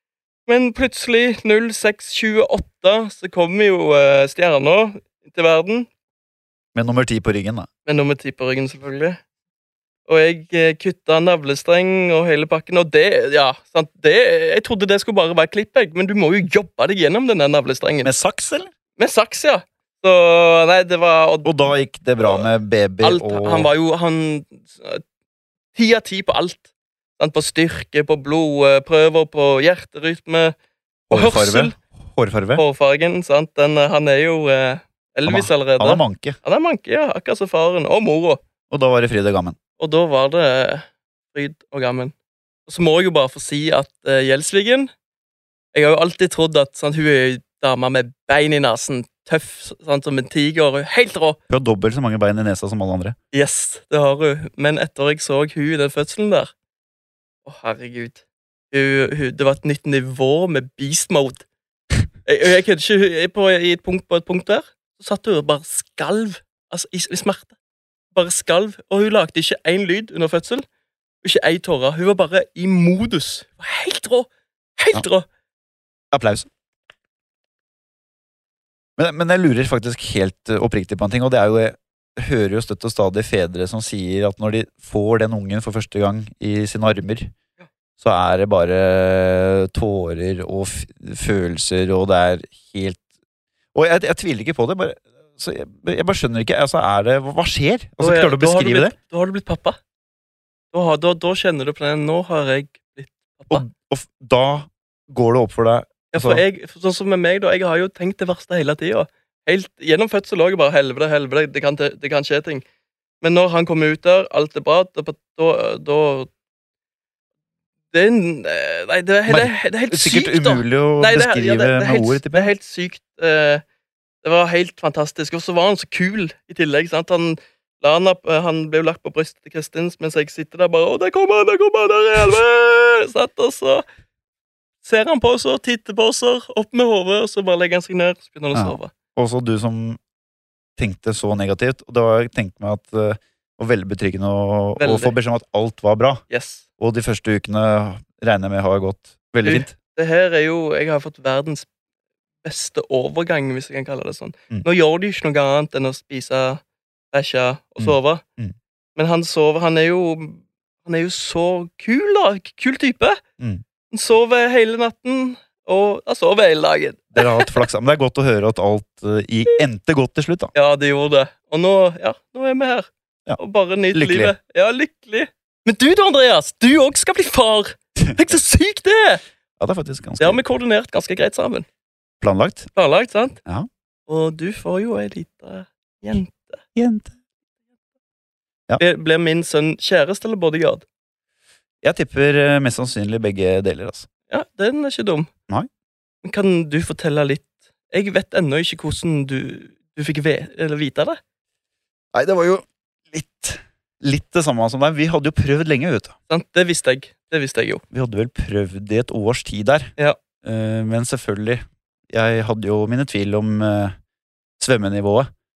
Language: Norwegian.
Men plutselig, 0628, så kom jo eh, stjerna til verden, med nummer ti på ryggen, da. med nummer ti på ryggen, selvfølgelig. Og jeg eh, kutta navlestreng og hele pakken, og det Ja, sant, det Jeg trodde det skulle bare være klipp, jeg, men du må jo jobbe deg gjennom den der navlestrengen. Med Med, saks, eller? saks, ja. Så Nei, det var Og Og da gikk det bra med baby alt og Han var jo Han Ti av ti på alt. Sant, på styrke, på blodprøver, på hjerterytme, på hårfarve. hørsel. hårfarve. Hårfargen, sant. Den, eh, han er jo eh, Elvis allerede. Han er manke. Han er manke, ja. Akkurat som faren. Og mora. Og da var det fryd og gammen. Og da var det eh, fryd og gammen. Og så må jeg jo bare få si at uh, Gjelsvigen Jeg har jo alltid trodd at sant, hun er ei dame med bein i nesen, tøff sant, som en tiger, hun er helt rå. Hun har dobbelt så mange bein i nesa som alle andre. Yes, det har hun. Men etter jeg så hun i den fødselen der Å, herregud. Hun, hun, det var et nytt nivå med beast mode. Jeg, jeg kødder ikke. hun- jeg- På, i et punkt, på et punkt der så satt hun og bare skalv altså, i, i smerte. Bare skalv. Og hun lagde ikke én lyd under fødsel. Ikke ei tåre. Hun var bare i modus. Hun var Helt rå! Helt rå! Applaus. Men, men jeg lurer faktisk helt eh, oppriktig på en ting, og det er jo jeg hører jo støtt og stadig fedre som sier at når de får den ungen for første gang i sine armer, så er det bare tårer og f følelser, og det er helt Og jeg, jeg tviler ikke på det, bare, så jeg, jeg bare skjønner ikke. Altså, er det, hva- hva skjer? Altså, Da er- Klarer du å da har beskrive det? blitt, Da har du blitt pappa. Da, har, da, da kjenner du på den. Nå har jeg blitt pappa. Og, og f- da går det opp for deg Ja, for Altså- jeg, for sånn som med meg da, jeg har jo tenkt det verste hele tida. Gjennom fødsel òg bare helvete, helvete, det kan, det kan skje ting. Men når han kommer ut der, alt er bra, da da, da det er, en- eh, nei, det er, det er, det er helt Det er sikkert sykt, da. umulig å Nei, det er- beskrive ja, det- det er med helt- ord. Det er helt sykt. eh, Det var helt fantastisk. Og så var han så kul i tillegg. sant? Han, la han, opp- eh, han ble jo lagt på brystet til Kristins mens jeg sitter der bare 'Å, der kommer han! Der kommer han! Der er han!» Wee! sant? Og så ser han på oss og titter på oss, og opp med hodet, og så bare legger han seg ned og så begynner han å Ja. sove. også du som tenkte så negativt. Og det var, jeg tenkte meg at eh, var veldig betryggende å, å Veldig. få beskjed om at alt var bra. Yes. Og de første ukene regner jeg med har gått veldig Du- fint. Det her er jo Jeg har fått verdens beste overgang, hvis jeg kan kalle det sånn. Mm. Nå gjør de jo ikke noe annet enn å spise, bæsje og Mm. sove. Mm. Men han sover Han er jo Han er jo så kul, da. Kul type. Mm. Han sover hele natten, og han sover hele dagen. Dere har hatt flaks, men det er godt å høre at alt eh, i- endte godt til slutt. da. Ja, det gjorde det. Og nå, ja, nå er vi her. Ja. og bare nyte Lykkelig. livet. Ja, lykkelig. Men du da, Andreas, du òg skal bli far! Tenk så sykt det er! Ja, det er faktisk ganske Det har vi koordinert ganske greit sammen. planlagt. Planlagt, sant? Ja. Og du får jo ei lita jente. Jente. Blir- Blir min sønn kjæreste eller bodyguard? Jeg tipper eh, mest sannsynlig begge deler, altså. Ja, den er ikke dum. Nei. Men kan du fortelle litt Jeg vet ennå ikke hvordan du, du fikk ve eller vite det. Nei, det var jo litt Litt det samme som deg. Vi hadde jo prøvd lenge, vet du. Sant? Det visste jeg. Det visste jeg jo. Vi hadde vel prøvd i et års tid der. Ja. Eh, men selvfølgelig, jeg hadde jo mine tvil om eh, svømmenivået.